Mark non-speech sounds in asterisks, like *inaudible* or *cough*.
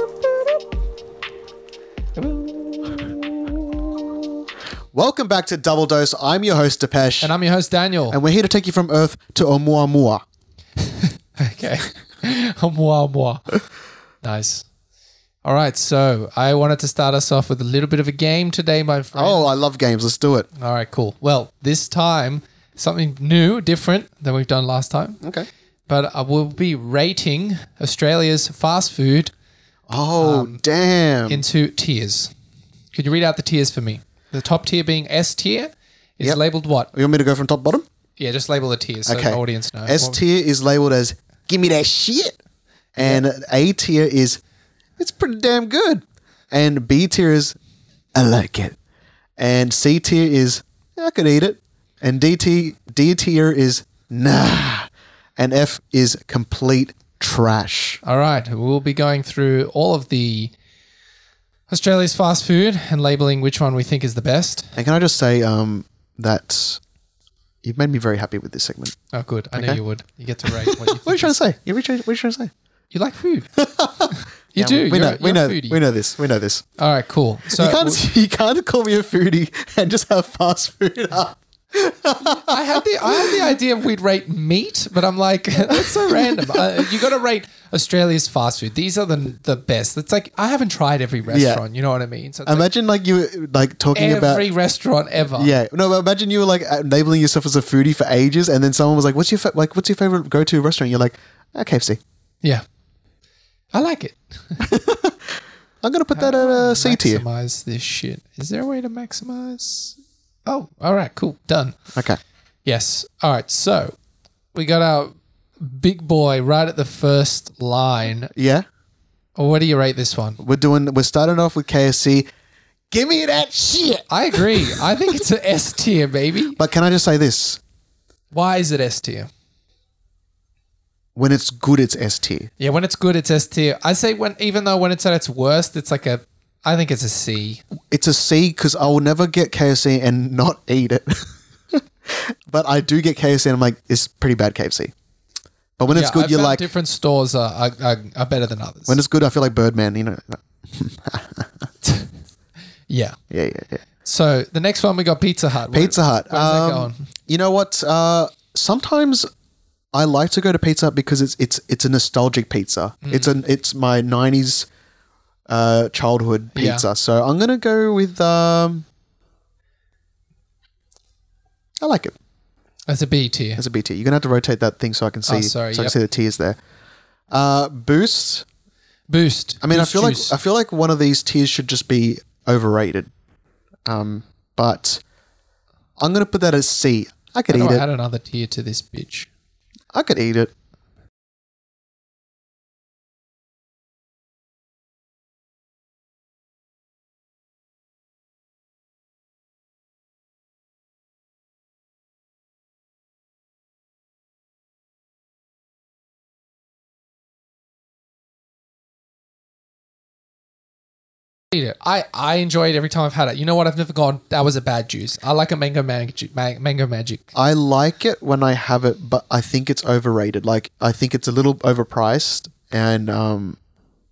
Welcome back to Double Dose. I'm your host, Depeche. And I'm your host, Daniel. and we're here to take you from Earth to Oumuamua. *laughs* Okay. *laughs* moi, moi. Nice. All right. So I wanted to start us off with a little bit of a game today, my friend. Oh, I love games. Let's do it. All right, cool. Well, this time, something new, different than we've done last time. Okay. But I will be rating Australia's fast food Oh, damn. into tiers. Could you read out the tiers for me? The top tier being S tier is Yep. labeled what? you want me to go from top to bottom? Yeah, just label the tiers so the audience knows. S tier is labeled as "Give me that shit," and A tier is "It's pretty damn good," and B tier is "I like it," and C tier is "I could eat it," and D tier D tier is "Nah," and F is complete trash. All right, we'll be going through all of the Australia's fast food and labeling which one we think is the best. And can I just say um, that you've made me very happy with this segment. Oh, good. I know Okay. you would. You get to rate *laughs* what you What are you think. trying to say? You- What are you what are you trying to say? You *laughs* like food. You do. We You're- know. you're we a know. foodie. We know this. We know this. All right, cool. So You can't, *laughs* you can't call me a foodie and just have fast food *laughs* up. I had the I had the idea of we'd rate meat, but I'm like, *laughs* that's so random. Uh, you got to rate Australia's fast food. These are the the best. It's like I haven't tried every restaurant. You know what I mean? So it's like Imagine like you were, like talking *laughs* about every restaurant ever. yeah no but imagine you were like labeling yourself as a foodie for ages and then someone was like what's your fa- like what's your favorite go to restaurant you're like "Ah, KFC yeah. I like it. I'm gonna put that at a C tier Maximize this shit. Is there a way to maximize? Oh, all right, cool, done. okay Yes. All right. So we got our big boy right at the first line. yeah What do you rate this one? we're doing we're starting off with KFC give me that shit I agree. I think it's an S tier, baby. but can I just say this Why is it S tier? when it's good it's S tier Yeah, when it's good, it's S tier. I say when, even though when it's at its worst, it's like a. I think it's a C. it's a C because I will never get KFC and not eat it. *laughs* but I do get KFC and I'm like, it's pretty bad KFC. But when it's Yeah, good, I you're found like, different stores are, are, are, are better than others. when it's good, I feel like Birdman, you know? Yeah, yeah. yeah, yeah. So the next one we got Pizza Hut. Where- Pizza Hut. Where's um, that going? You know what? Uh, sometimes I like to go to Pizza Hut because it's it's it's a nostalgic pizza. Hmm. It's an it's my '90s uh, childhood Yeah. pizza. So I'm gonna go with. Um, I like it. That's a B tier. That's a BT. You're gonna have to rotate that thing so I can see. Oh, sorry, so I can yep. see the tiers there. Uh, boost. Boost. I mean, I Boost feel juice. like I feel like one of these tiers should just be overrated. Um, but I'm gonna put that as C. I could How eat do I it. add another tier to this bitch. I could eat it. Eat it. I, I enjoy it every time I've had it. You know what? I've never gone. That was a bad juice. I like a mango magic. ma- Mango magic. I like it when I have it, but I think it's overrated. Like I think it's a little overpriced, and um,